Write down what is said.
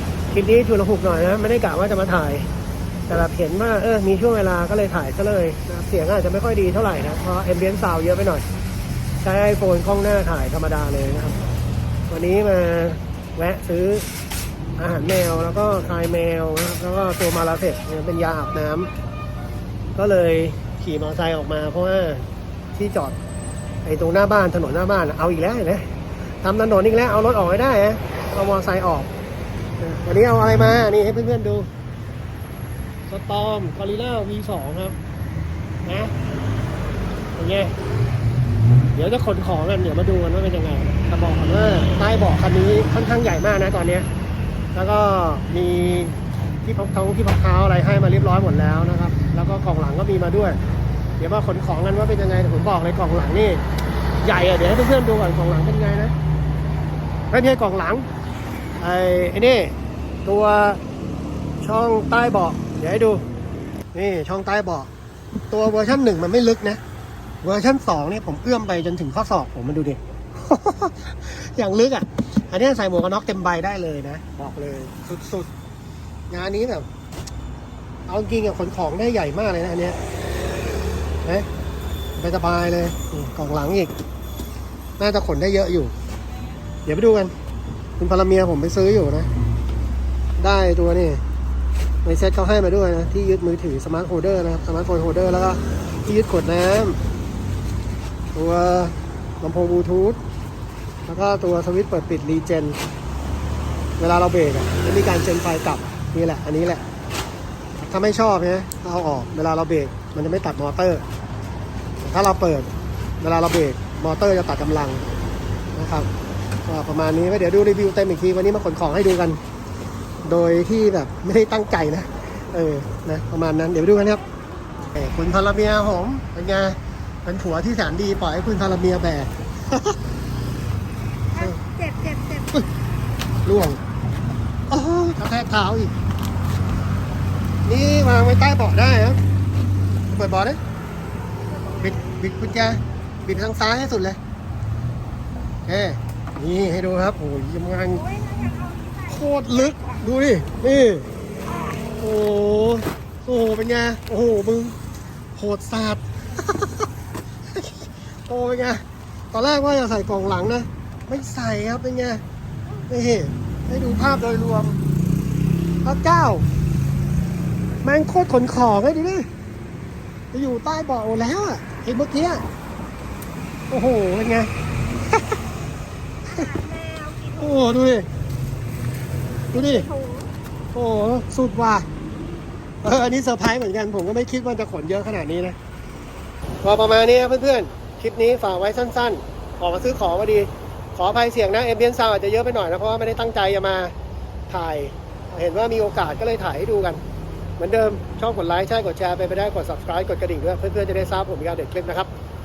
คลิปนี้ชุลหุกหน่อยนะ ไม่ได้กะว่าจะมาถ่าย แต่แบบเห็นว่าเออ มีช่วงเวลาก็เลยถ่ายซะเลยนะเสียงอาจจะไม่ค่อยดีเท่าไหร่นะ เพราะเอ็มเบียนซาวเยอะไปหน่อย ใช้ไอโฟนกล้องหน้าถ่ายธรรมดาเลยนะครับ วันนี้มาแวะซื้ออาหารแมวแล้วก็คลายแมวนะครับแล้วก็ตัวมาลาเทคเนี่ยเป็นยาอาบน้ำก็เลยขี่มอเตอร์ไซค์ออกมา เพราะว่าที่จอดไอ้ตรงหน้าบ้านถนนหน้าบ้านเอาอีกแล้วเห็นไหม ทำถนนอีกแล้ว เอารถออกให้ได้นะเอามอเตอร์ไซค์ออก วันนี้เอาอะไรมา นี่ให้เพื่อนๆดู สตอมกอริล่า V2 ครับ นะอย่างเงี้ยเดี๋ยวจะขนของกัน เดี๋ยวมาดูกันว่าเป็นยังไงแต่บอกก่อนว่าใต้เบาะคันนี้ค่อนข้างใหญ่มากนะตอนเนี้ย แล้วก็มีที่พักเท้าที่พักเท้าอะไรให้มาเรียบร้อยหมดแล้วนะครับ แล้วก็กล่องหลังก็มีมาด้วย เดี๋ยวมาขนของกันว่าเป็นยังไงแต่ผมบอกเลยกล่องหลังนี่ใหญ่อะเดี๋ยวให้เพื่อนๆดูก่อนกล่องหลังเป็นยังไงนะ ไม่ใช่กล่องหลังไอ้ไอ้นี่ตัวช่องใต้เบาะเดี๋ยวให้ดู นี่ช่องใต้เบาะตัวเวอร์ชันหนึ่งมันไม่ลึกนะ เวอร์ชันสองนี่ผมเอื้อมไปจนถึงข้อศอกผมมันดูดิ อย่างลึกอะ อันนี้ใส่หมวกกันน็อกเต็มใบได้เลยนะ บอกเลยสุดๆ งานนี้แบบเอาจริงอะขนของได้ใหญ่มากเลยนะอันเนี้ยนะไปสบายเลยกล่องหลังอีก น่าจะขนได้เยอะอยู่ เดี๋ยวไปดูกัน คุณพลเมียผมไปซื้ออยู่นะ ได้ตัวนี่ในเซ็ตเขาให้มาด้วยนะ ที่ยึดมือถือสมาร์ทโฮเดอร์นะครับ สมาร์ทโฟนโฮเดอร์แล้วก็ที่ยึดขวดน้ำตัวลำโพงบลูทูธแล้วก็ตัวสวิตช์เปิดปิดรีเจน เวลาเราเบรกอะจะมีการเจนไฟกลับนี่แหละ อันนี้แหละ ถ้าไม่ชอบนะเอาออกเวลาเราเบรกมันจะไม่ตัดมอเตอร์ ถ้าเราเปิด เวลาเราเบรกมอเตอร์จะตัดกำลังนะครับ ก็ประมาณนี้ไว้เดี๋ยวดูรีวิวเต็มอีกทีวันนี้มาขนของให้ดูกัน โดยที่แบบไม่ได้ตั้งใจนะ เออนะประมาณนั้นเดี๋ยวไปดูกันครับเอ้ยคุณพลเมียผมเป็นไงเป็นผัวที่แสนดีปล่อยให้คุณพลเมียแบกเจ็บเจ็บเจ็บล่วงโอ้ยกระแทกเท้าอีก นี่วางไว้ใต้เบาะได้ครับเปิดเบาะได้บิดบิดกุญแจบิดทางซ้ายให้สุดเลยโอเค นี่ให้ดูครับโอ้ยยังงานโคตรลึกดูดินี่โอ้โหโอ้โหเป็นไงโอ้โหมึงโหดสาดโอ้เป็นไงตอนแรกว่าจะใส่กล่องหลังนะไม่ใส่ครับเป็นไงนี่ให้ดูภาพโดยรวมพระเจ้าแม่งโคตรขนของเลยดิดิจะอยู่ใต้เบาะแล้วอะไอ้เมื่อกี้โอ้โหเป็นไง อ้ดูดิ ดูดิ โอ้สุดว่ะเอออันนี้เซอร์ไพรส์เหมือนกัน ผมก็ไม่คิดว่าจะขนเยอะขนาดนี้นะพอประมาณนี้ครับเพื่อนๆ คลิปนี้ฝากไว้สั้นๆ ออกมาซื้อของพอดี ขออภัยเสียงนะเอ็มพีเอ็นซาวอาจจะเยอะไปหน่อยนะ เพราะว่าไม่ได้ตั้งใจจะมาถ่าย เห็นว่ามีโอกาสก็เลยถ่ายให้ดูกัน เหมือนเดิมชอบกดไลค์ ใช่กดแชร์ไปไปได้กด subscribe กดกระดิ่งด้วย เพื่อนๆ จะได้ทราบผมมีการเด็ดคลิปนะครับ